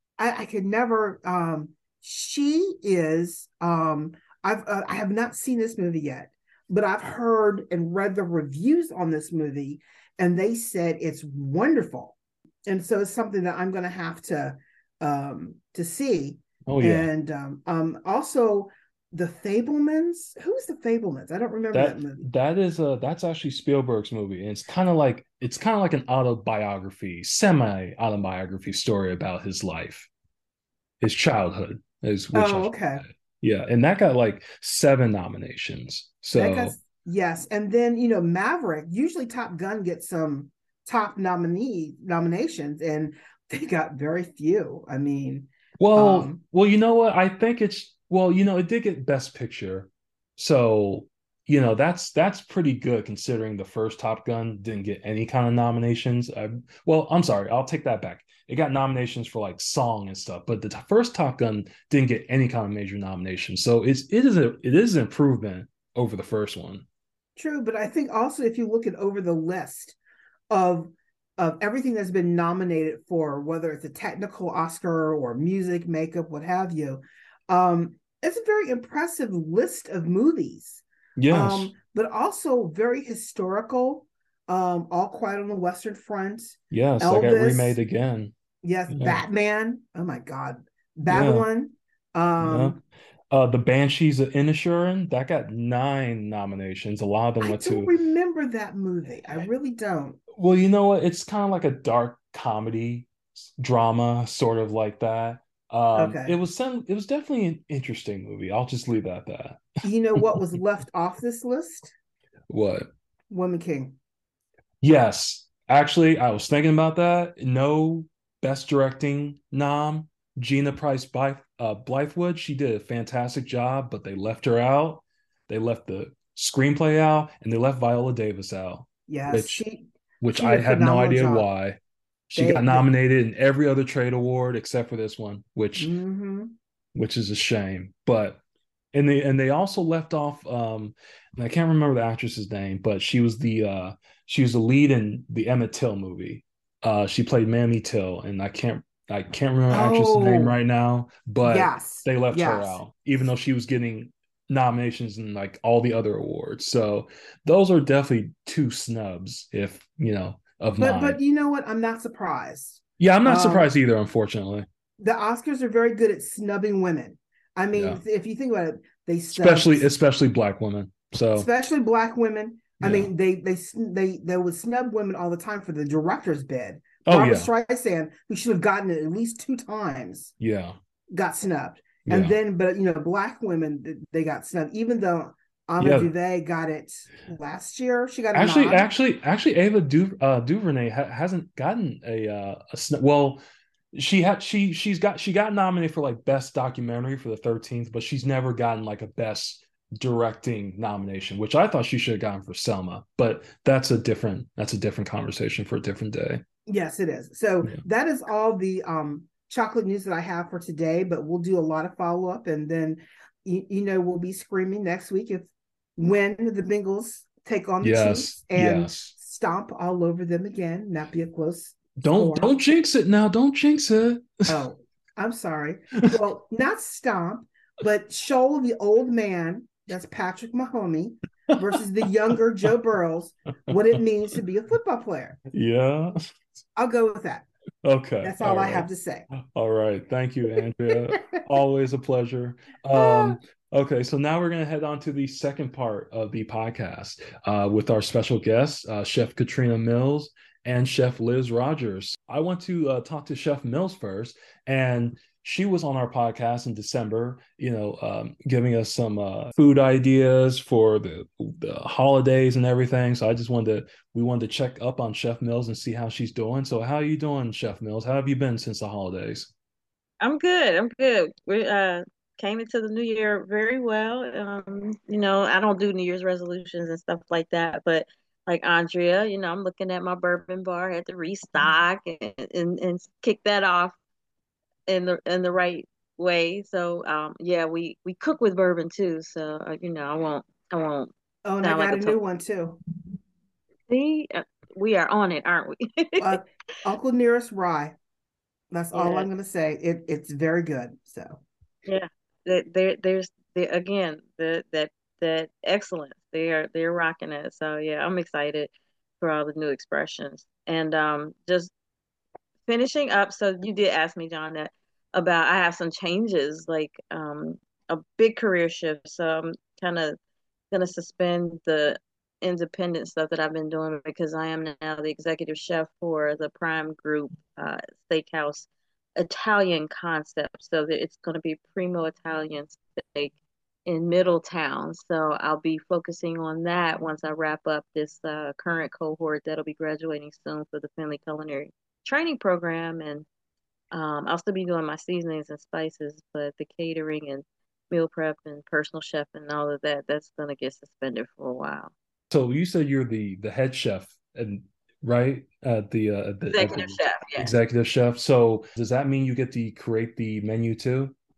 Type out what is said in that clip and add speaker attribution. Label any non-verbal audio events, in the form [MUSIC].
Speaker 1: I, I could never. Um, she is. Um, I've uh, I have not seen this movie yet, but I've heard and read the reviews on this movie, and they said it's wonderful, and so it's something that I'm going to have to um to see.
Speaker 2: Oh yeah,
Speaker 1: And um, um, also the Fabelmans. Who's the Fabelmans? I don't remember that,
Speaker 2: that
Speaker 1: movie.
Speaker 2: that is a that's actually Spielberg's movie, and it's kind of like it's kind of like an autobiography, semi autobiography story about his life, his childhood. Is which
Speaker 1: Oh, okay.
Speaker 2: yeah, and that got like seven nominations. So
Speaker 1: got- yes, and then you know Maverick. Usually Top Gun gets some top nominee nominations, and [LAUGHS] they got very few. I mean,
Speaker 2: Well,
Speaker 1: Um,
Speaker 2: well, you know what? I think it's well, you know, it did get Best Picture, so you know that's that's pretty good considering the first Top Gun didn't get any kind of nominations. I, well, I'm sorry, I'll take that back. It got nominations for like song and stuff, but the t- first Top Gun didn't get any kind of major nominations. So it's it is a it is an improvement over the first one.
Speaker 1: true, but I think also if you look at over the list of of everything that's been nominated for, whether it's a technical Oscar or music, makeup, what have you, um, it's a very impressive list of movies.
Speaker 2: Yes,
Speaker 1: um, but also very historical. Um, All Quiet on the Western Front.
Speaker 2: yes, I got
Speaker 1: Elvis.
Speaker 2: remade again.
Speaker 1: Yes,
Speaker 2: Yeah.
Speaker 1: Batman. Oh my God, Babylon. Um,
Speaker 2: Uh, the Banshees of Inisherin that got nine nominations. A lot of them
Speaker 1: I
Speaker 2: went
Speaker 1: don't
Speaker 2: to.
Speaker 1: remember that movie. I really don't.
Speaker 2: Well, you know what? It's kind of like a dark comedy drama, sort of like that. Um,
Speaker 1: Okay.
Speaker 2: It was some. It was definitely an interesting movie. I'll just leave that at that.
Speaker 1: You know what was [LAUGHS] left off this list?
Speaker 2: What?
Speaker 1: Woman King.
Speaker 2: Yes, actually, I was thinking about that. No best directing nom. Gina Prince Blythe, uh, Bythewood. She did a fantastic job, but they left her out. They left the screenplay out, and they left Viola Davis out.
Speaker 1: Yes,
Speaker 2: Which-
Speaker 1: she.
Speaker 2: which
Speaker 1: She
Speaker 2: I have no idea
Speaker 1: job.
Speaker 2: why. She
Speaker 1: They-
Speaker 2: got nominated in every other trade award except for this one, which
Speaker 1: hmm
Speaker 2: which is a shame. But and they and they also left off um and I can't remember the actress's name, but she was the uh she was the lead in the Emmett Till movie. Uh she played Mamie Till and I can't I can't remember the actress's name
Speaker 1: Oh.
Speaker 2: right now, but
Speaker 1: yes,
Speaker 2: they left her out, even though she was getting nominations and like all the other awards. So those are definitely two snubs, if you know, of
Speaker 1: But
Speaker 2: mine.
Speaker 1: but you know what? I'm not surprised.
Speaker 2: yeah, I'm not
Speaker 1: um,
Speaker 2: surprised either, unfortunately.
Speaker 1: The Oscars are very good at snubbing women. I mean,
Speaker 2: Yeah.
Speaker 1: if you think about it, they snubbed-
Speaker 2: Especially especially black women. So
Speaker 1: especially black women. I
Speaker 2: Yeah.
Speaker 1: mean, they they they they would snub women all the time for the director's bid.
Speaker 2: Oh
Speaker 1: Barbara
Speaker 2: yeah,
Speaker 1: Streisand, who should have gotten it at least two times,
Speaker 2: yeah.
Speaker 1: got snubbed.
Speaker 2: yeah.
Speaker 1: And then, but you know, black women they got snubbed. Even though Ava
Speaker 2: Yeah.
Speaker 1: Duvet got it last year, she got
Speaker 2: actually,
Speaker 1: nod.
Speaker 2: actually, actually, Ava du- uh, DuVernay ha- hasn't gotten a uh, a sn- well. She had she she's got she got nominated for like best documentary for the 13th, but she's never gotten like a best directing nomination, which I thought she should have gotten for Selma. But that's a different that's a different conversation for a different day.
Speaker 1: Yes, it is. So
Speaker 2: Yeah.
Speaker 1: that is all the um chocolate news that I have for today, but we'll do a lot of follow up and then you, you know we'll be screaming next week if when the Bengals take on the
Speaker 2: Yes,
Speaker 1: Chiefs and
Speaker 2: yes.
Speaker 1: stomp all over them again. Not be a close.
Speaker 2: Don't
Speaker 1: Score.
Speaker 2: don't jinx it now. Don't jinx it. [LAUGHS]
Speaker 1: Oh, I'm sorry. Well, not stomp, but show the old man. That's Patrick Mahomey versus the younger Joe Burrows. What it means to be a football player.
Speaker 2: Yeah.
Speaker 1: I'll go with that.
Speaker 2: Okay.
Speaker 1: That's all, I have to say.
Speaker 2: All right. Thank you, Andrea. [LAUGHS] Always a pleasure. Um, okay, so now we're going to head on to the second part of the podcast uh, with our special guests, uh, Chef Katrina Mills and Chef Liz Rogers. I want to uh, talk to Chef Mills first, and she was on our podcast in December, you know, um, giving us some uh, food ideas for the, the holidays and everything. So I just wanted to, we wanted to check up on Chef Mills and see how she's doing. So how are you doing, Chef Mills? How have you been since the holidays?
Speaker 3: I'm good. I'm good. We uh came into the new year very well. Um, you know, I don't do New Year's resolutions and stuff like that, but like Andrea, you know, I'm looking at my bourbon bar, had to restock and, and and kick that off in the in the right way. So um yeah, we we cook with bourbon too. So uh, you know, I won't I won't
Speaker 1: Oh, and I
Speaker 3: Sound like
Speaker 1: got
Speaker 3: a
Speaker 1: a new one too.
Speaker 3: See, uh, we are on it, aren't we?
Speaker 1: uh, Uncle Nearest Rye. That's all yeah. I'm going to say. It it's very good. So
Speaker 3: yeah, there there's the again the that that excellence. They are they're rocking it. So yeah, I'm excited for all the new expressions and um just finishing up. So you did ask me, John, that about I have some changes like um a big career shift. So I'm kind of gonna suspend the independent stuff that I've been doing because I am now the executive chef for the Prime Group uh, Steakhouse Italian concept. So that it's going to be primo Italian steak in Middletown. So I'll be focusing on that once I wrap up this uh, current cohort that'll be graduating soon for the Finley Culinary Training Program. And um, I'll still be doing my seasonings and spices, but the catering and meal prep and personal chef and all of that, that's going to get suspended for a while.
Speaker 2: So you said you're the the head chef and right at the uh the,
Speaker 3: executive the, chef yeah.
Speaker 2: executive chef so does that mean you get to create the menu too